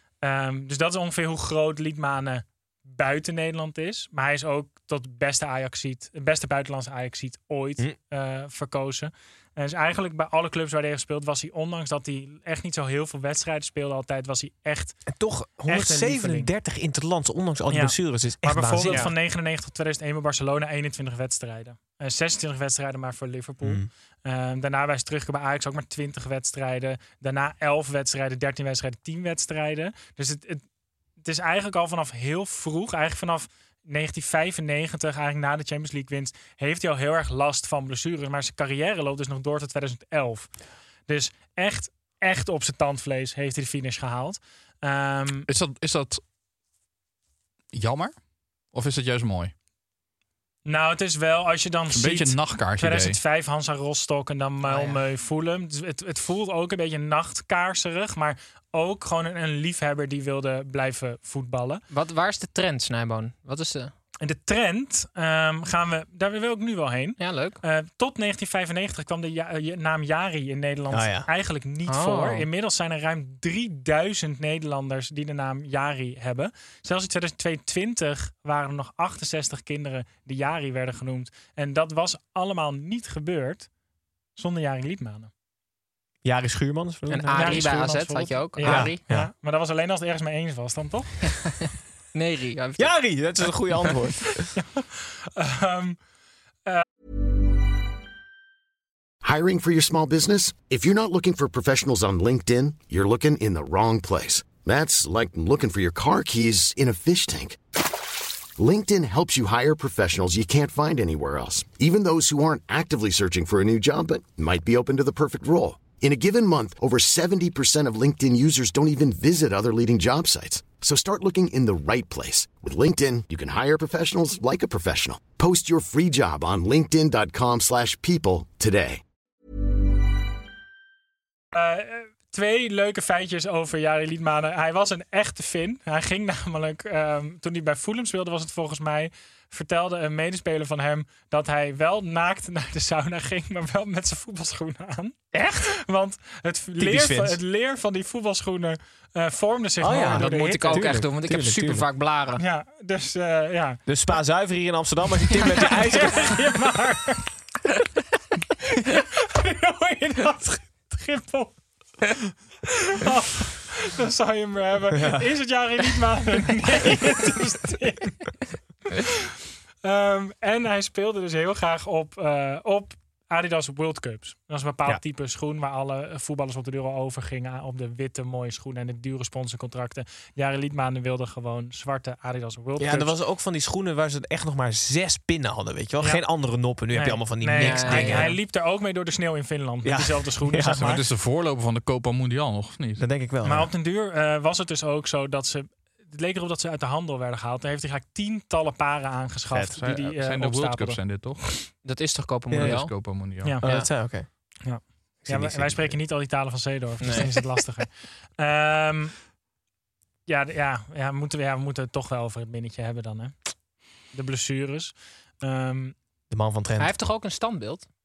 Ehm, dus dat is ongeveer hoe groot Liedmanen buiten Nederland is. Maar hij is ook tot beste Ajaxiet, beste buitenlandse Ajaxiet ooit Hm. eh, verkozen. En dus eigenlijk bij alle clubs waar hij heeft gespeeld was hij, ondanks dat hij echt niet zo heel veel wedstrijden speelde altijd, was hij echt... En toch lieveling. 137 interlands, ondanks al die Ja. blessures, is echt maar bijvoorbeeld waanzinnig. van 99 tot 2001 bij Barcelona 21 wedstrijden. Eh 26 wedstrijden maar voor Liverpool. Mm. Ehm, daarna bij terug bij Ajax ook maar 20 wedstrijden. Daarna 11 wedstrijden, 13 wedstrijden, 10 wedstrijden. Dus het, het, het is eigenlijk al vanaf heel vroeg, eigenlijk vanaf 1995, eigenlijk na de Champions League winst, heeft hij al heel erg last van blessures. Maar zijn carrière loopt dus nog door tot 2011. Dus echt, echt op zijn tandvlees heeft hij de finish gehaald. Ehm, Is dat, is dat jammer? Of is dat juist mooi? Een nou, het is wel, als je dan ziet... beetje een nachtkaars idee. 2005 Hansa Rostock en dan Malmö Fulham. Dus het, het voelt ook een beetje nachtkaarserig, maar ook gewoon een, een liefhebber die wilde blijven voetballen. Wat, waar is de trend, Snijboon? Wat is de... En de trend ehm, gaan we, daar wil ik nu wel heen. Ja, leuk. Eh, tot 1995 kwam de ja- eh, je- naam Jari in Nederland Ah, ja. eigenlijk niet Oh. voor. Inmiddels zijn er ruim 3000 Nederlanders die de naam Jari hebben. Zelfs in 2022 waren er nog 68 kinderen die Jari werden genoemd. En dat was allemaal niet gebeurd zonder Jari Liedmanen. Jari Schuurman is En Arie Ari is bij Schuurman AZ had je bijvoorbeeld. ook. Ja. Ari. Ja. maar dat was alleen als het ergens mee eens was dan toch? Neri. Ja, oh heeft- Jari, dat is een goede antwoord. Ehm, Hiring for your small business? If you're not looking for professionals on LinkedIn, you're looking in the wrong place. That's like looking for your car keys in a fish tank. LinkedIn helps you hire professionals you can't find anywhere else, even those who aren't actively searching for a new job but might be open to the perfect role. In a given month, over 70% of LinkedIn users don't even visit other leading job sites. So start looking in the right place. With LinkedIn, you can hire professionals like a professional. Post your free job on linkedin.com/people slash people today. Eh, twee leuke feitjes over Jari Liedmanen. Hij was een echte Fin. Hij ging namelijk, ehm, toen hij bij Fulham speelde, was het volgens mij, vertelde een medespeler van hem dat hij wel naakt naar de sauna ging, maar wel met zijn voetbalschoenen aan. Echt? Want het leer, van, Fins. het leer van die voetbalschoenen eh, vormde zich Oh mooi ja, door dat de moet hitte. ik ook Tuurlijk, echt doen, want ik tuurlijk, heb super vaak blaren. Ja, dus eh, ja. De Spa Zuiver hier in Amsterdam, als je Tim met je ijzer... Ja, maar. Hoor je dat, Gimpel? Oh, dan zou je hem weer hebben. Is het Jari niet maken? Nee, het is Tim. Ehm, en hij speelde dus heel graag op, eh, op Adidas World Cups. Dat is een bepaald Ja. type schoen waar alle voetballers op de euro over gingen. aan- Op de witte mooie schoenen en de dure sponsorcontracten. Jari Liedmanen wilde gewoon zwarte Adidas World Ja, Cups. en er was ook van die schoenen waar ze echt nog maar zes pinnen hadden, weet je wel. Ja. Geen andere noppen. Nu heb je allemaal van die nee, niks hij, dingen. hij liep er ook mee door de sneeuw in Finland. Ja. Met diezelfde schoenen, Ja, dus- zeg Maar maar. het is de voorloper van de Copa Mundial, nog of niet? Dat denk ik wel. Maar ja. op den duur eh, was het dus ook zo dat ze... Het leek erop dat ze uit de handel werden gehaald. Daar heeft hij gelijk tientallen paren aangeschaft. Vet. die Zijn, die, eh, zijn de World opstapelde. Cups zijn dit, toch? Dat is toch Kopen Ja, Mondiaal? dat is Copa Mundial. Ja. Oh, Ja. dat zijn, oké. Ja. Ik zie Ja, niks wij, in. wij spreken niet al die talen van Zeedorf, dus Nee. dan is het lastiger. Ehm, ja, d- ja, ja, moeten we, ja, we moeten het toch wel over het minnetje hebben dan, hè. De blessures. Ehm, De man van Trent. Hij heeft toch ook een standbeeld?